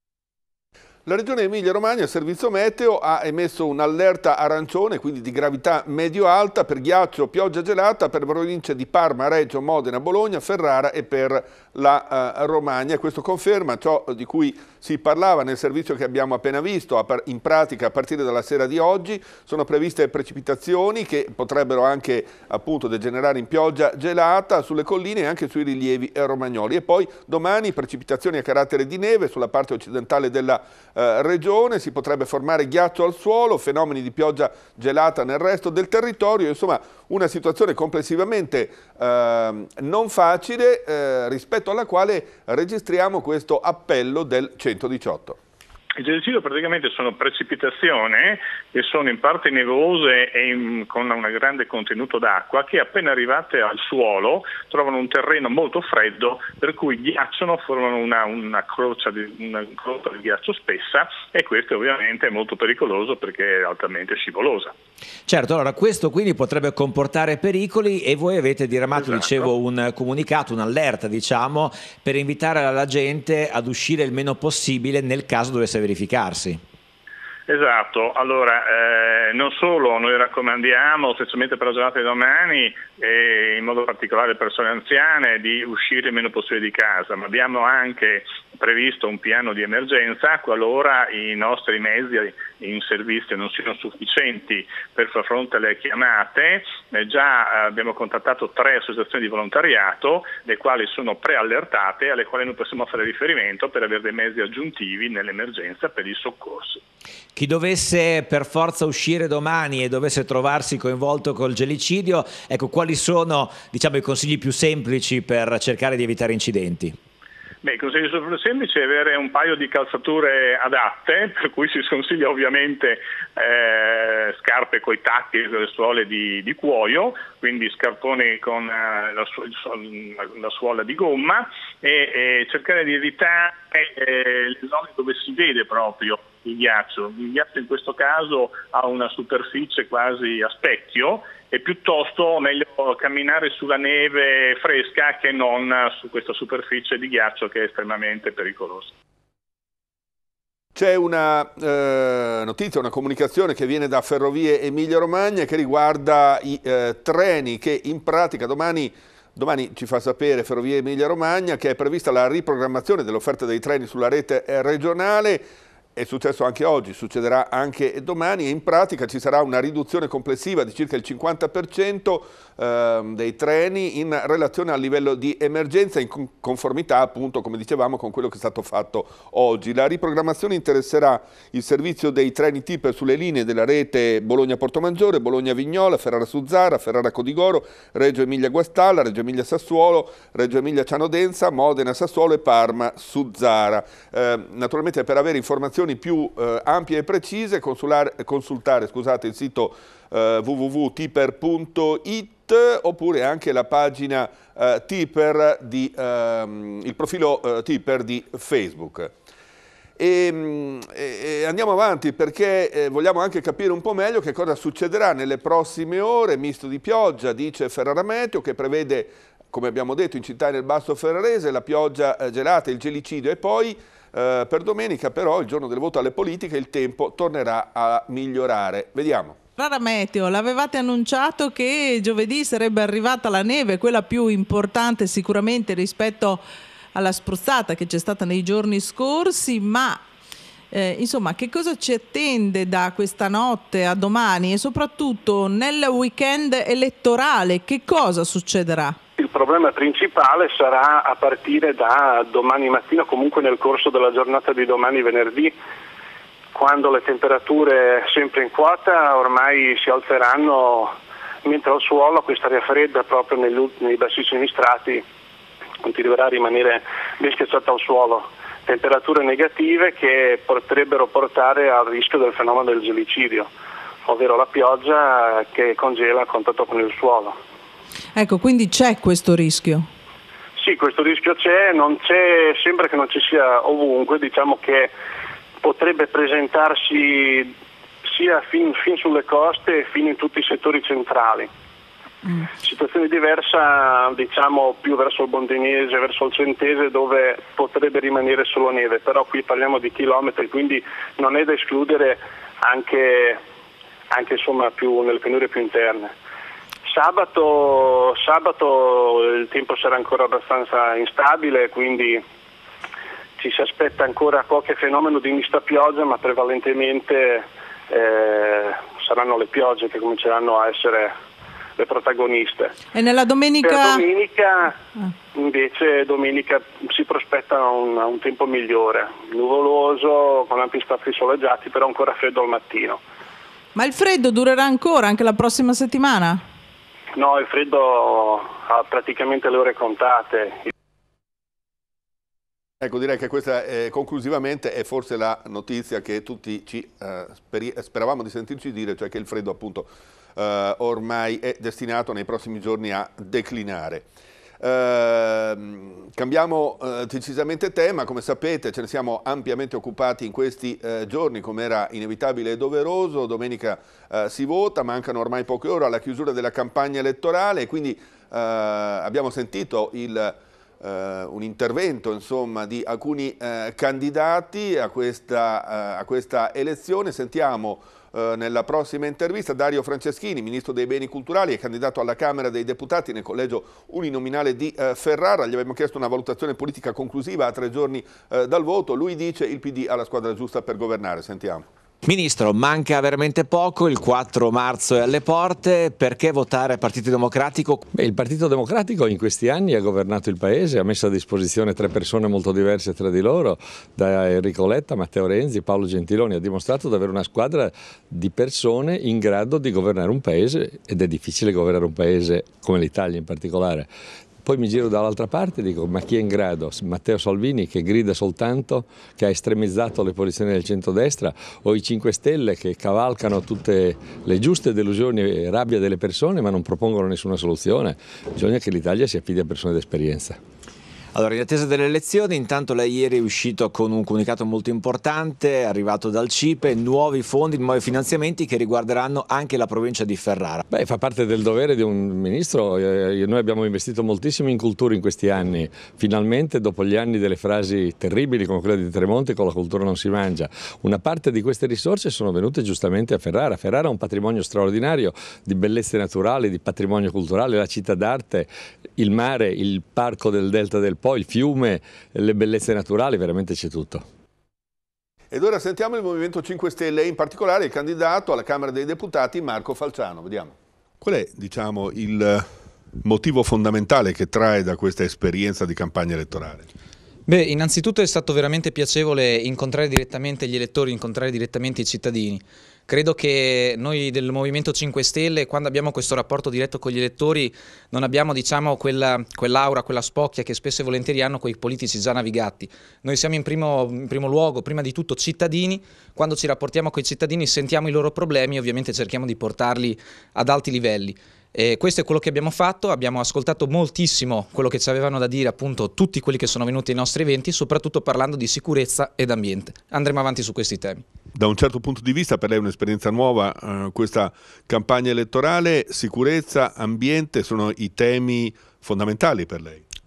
La Regione Emilia-Romagna, il servizio meteo, ha emesso un'allerta arancione, quindi di gravità medio-alta, per ghiaccio, pioggia gelata, per province di Parma, Reggio, Modena, Bologna, Ferrara e per la uh, Romagna. Questo conferma ciò di cui si parlava nel servizio che abbiamo appena visto. In pratica, a partire dalla sera di oggi, sono previste precipitazioni che potrebbero anche appunto degenerare in pioggia gelata sulle colline e anche sui rilievi romagnoli. E poi domani precipitazioni a carattere di neve sulla parte occidentale della eh, regione, si potrebbe formare ghiaccio al suolo, fenomeni di pioggia gelata nel resto del territorio, insomma una situazione complessivamente eh, non facile eh, rispetto alla quale registriamo questo appello del 118. Il gelicidio praticamente sono precipitazioni che sono in parte nevose e in, con un grande contenuto d'acqua che appena arrivate al suolo trovano un terreno molto freddo per cui ghiacciano, formano una, una, croce, croce di ghiaccio spessa e questo ovviamente è molto pericoloso perché è altamente scivolosa. Certo, allora questo quindi potrebbe comportare pericoli e voi avete diramato, esatto. dicevo, un comunicato, un'allerta diciamo, per invitare la gente ad uscire il meno possibile nel caso dovesse verificarsi. Esatto, allora eh, non solo noi raccomandiamo, specialmente per la giornata di domani, e in modo particolare persone anziane, di uscire il meno possibile di casa, ma abbiamo anche previsto un piano di emergenza qualora i nostri mezzi in servizio non siano sufficienti per far fronte alle chiamate. Eh, già abbiamo contattato tre associazioni di volontariato, le quali sono preallertate, alle quali noi possiamo fare riferimento per avere dei mezzi aggiuntivi nell'emergenza per i soccorsi. Chi dovesse per forza uscire domani e dovesse trovarsi coinvolto col gelicidio, ecco, quali sono diciamo, i consigli più semplici per cercare di evitare incidenti? Beh, il consiglio semplice è avere un paio di calzature adatte, per cui si sconsiglia ovviamente eh, scarpe con i tacchi e le suole di, di, cuoio, quindi scarponi con eh, la, su, la, suola di gomma e, e cercare di evitare eh, le zone dove si vede proprio il ghiaccio. Il ghiaccio in questo caso ha una superficie quasi a specchio è piuttosto meglio camminare sulla neve fresca che non su questa superficie di ghiaccio che è estremamente pericolosa. C'è una eh, notizia, una comunicazione che viene da Ferrovie Emilia Romagna che riguarda i eh, treni che in pratica domani, domani, ci fa sapere Ferrovie Emilia Romagna che è prevista la riprogrammazione dell'offerta dei treni sulla rete regionale è successo anche oggi, succederà anche domani e in pratica ci sarà una riduzione complessiva di circa il 50% ehm, dei treni in relazione al livello di emergenza in conformità appunto come dicevamo con quello che è stato fatto oggi. La riprogrammazione interesserà il servizio dei treni Tipper sulle linee della rete Bologna-Portomaggiore, Bologna-Vignola, Ferrara-Suzzara, Ferrara-Codigoro, Reggio Emilia-Guastalla, Reggio Emilia-Sassuolo, Reggio Emilia-Cianodenza, Modena-Sassuolo e Parma-Suzzara. Eh, naturalmente per avere informazioni informazioni più eh, ampie e precise consultare scusate, il sito eh, www.tiper.it oppure anche la pagina eh, Tipper di, ehm, il profilo eh, Tipper di Facebook. E, e, andiamo avanti perché eh, vogliamo anche capire un po' meglio che cosa succederà nelle prossime ore, misto di pioggia, dice Ferrara Meteo, che prevede, come abbiamo detto, in città nel Basso Ferrarese, la pioggia eh, gelata, il gelicidio e poi eh, per domenica però, il giorno del voto alle politiche, il tempo tornerà a migliorare. Vediamo. Rara Meteo, l'avevate annunciato che giovedì sarebbe arrivata la neve, quella più importante sicuramente rispetto alla spruzzata che c'è stata nei giorni scorsi, ma eh, insomma, che cosa ci attende da questa notte a domani e soprattutto nel weekend elettorale? Che cosa succederà? Il problema principale sarà a partire da domani mattina, comunque nel corso della giornata di domani venerdì, quando le temperature sempre in quota ormai si alzeranno, mentre al suolo questa aria fredda proprio nei bassissimi strati continuerà a rimanere ben schiacciata al suolo. Temperature negative che potrebbero portare al rischio del fenomeno del gelicidio, ovvero la pioggia che congela a contatto con il suolo. Ecco, quindi c'è questo rischio? Sì, questo rischio c'è, c'è, sembra che non ci sia ovunque, diciamo che potrebbe presentarsi sia fin, fin sulle coste fino in tutti i settori centrali. Mm. Situazione diversa diciamo più verso il Bondinese, verso il Centese dove potrebbe rimanere solo neve, però qui parliamo di chilometri, quindi non è da escludere anche, anche insomma, più, nelle pianure più interne. Sabato, sabato il tempo sarà ancora abbastanza instabile, quindi ci si aspetta ancora qualche fenomeno di mista pioggia, ma prevalentemente eh, saranno le piogge che cominceranno a essere le protagoniste. E nella domenica? Domenica ah. invece domenica si prospetta un, un, tempo migliore, nuvoloso, con ampi spazi soleggiati, però ancora freddo al mattino. Ma il freddo durerà ancora anche la prossima settimana? No, il freddo ha praticamente le ore contate. Ecco, direi che questa eh, conclusivamente è forse la notizia che tutti ci, eh, speravamo di sentirci dire, cioè che il freddo appunto eh, ormai è destinato nei prossimi giorni a declinare. Uh, cambiamo uh, decisamente tema, come sapete ce ne siamo ampiamente occupati in questi uh, giorni come era inevitabile e doveroso, domenica eh, si vota, mancano ormai poche ore alla chiusura della campagna elettorale quindi abbiamo sentito il eh, un intervento insomma, di alcuni eh, candidati a questa, eh, a questa, elezione. Sentiamo eh, nella prossima intervista Dario Franceschini, Ministro dei Beni Culturali e candidato alla Camera dei Deputati nel collegio uninominale di eh, Ferrara. Gli abbiamo chiesto una valutazione politica conclusiva a tre giorni eh, dal voto. Lui dice il PD ha la squadra giusta per governare. Sentiamo. Ministro, manca veramente poco, il 4 marzo è alle porte, perché votare Partito Democratico? Beh, il Partito Democratico in questi anni ha governato il Paese, ha messo a disposizione tre persone molto diverse tra di loro, da Enrico Letta, Matteo Renzi, Paolo Gentiloni, ha dimostrato di avere una squadra di persone in grado di governare un Paese ed è difficile governare un Paese come l'Italia in particolare. Poi mi giro dall'altra parte e dico ma chi è in grado? Matteo Salvini che grida soltanto, che ha estremizzato le posizioni del centrodestra o i 5 Stelle che cavalcano tutte le giuste delusioni e rabbia delle persone ma non propongono nessuna soluzione. Bisogna che l'Italia si affidi a persone d'esperienza. Allora, in attesa delle elezioni, intanto lei ieri è uscito con un comunicato molto importante, arrivato dal CIPE, nuovi fondi, nuovi finanziamenti che riguarderanno anche la provincia di Ferrara. Beh, fa parte del dovere di un ministro, eh, noi abbiamo investito moltissimo in cultura in questi anni, finalmente dopo gli anni delle frasi terribili come quella di Tremonti con la cultura non si mangia, una parte di queste risorse sono venute giustamente a Ferrara, Ferrara ha un patrimonio straordinario di bellezze naturali, di patrimonio culturale, la città d'arte, il mare, il parco del delta del Po, il fiume, le bellezze naturali, veramente c'è tutto. Ed ora sentiamo il Movimento 5 Stelle, in particolare il candidato alla Camera dei Deputati Marco Falciano. Vediamo. Qual è, diciamo, il motivo fondamentale che trae da questa esperienza di campagna elettorale? Beh, innanzitutto è stato veramente piacevole incontrare direttamente gli elettori, incontrare direttamente i cittadini. Credo che noi del Movimento 5 Stelle, quando abbiamo questo rapporto diretto con gli elettori, non abbiamo diciamo, quella, quell'aura, quella spocchia che spesso e volentieri hanno quei politici già navigati. Noi siamo in primo, in primo luogo, prima di tutto, cittadini. Quando ci rapportiamo con i cittadini sentiamo i loro problemi e ovviamente cerchiamo di portarli ad alti livelli. E questo è quello che abbiamo fatto, abbiamo ascoltato moltissimo quello che ci avevano da dire appunto tutti quelli che sono venuti ai nostri eventi, soprattutto parlando di sicurezza ed ambiente. Andremo avanti su questi temi. Da un certo punto di vista per lei è un'esperienza nuova, eh, questa campagna elettorale, sicurezza, ambiente sono i temi fondamentali per lei.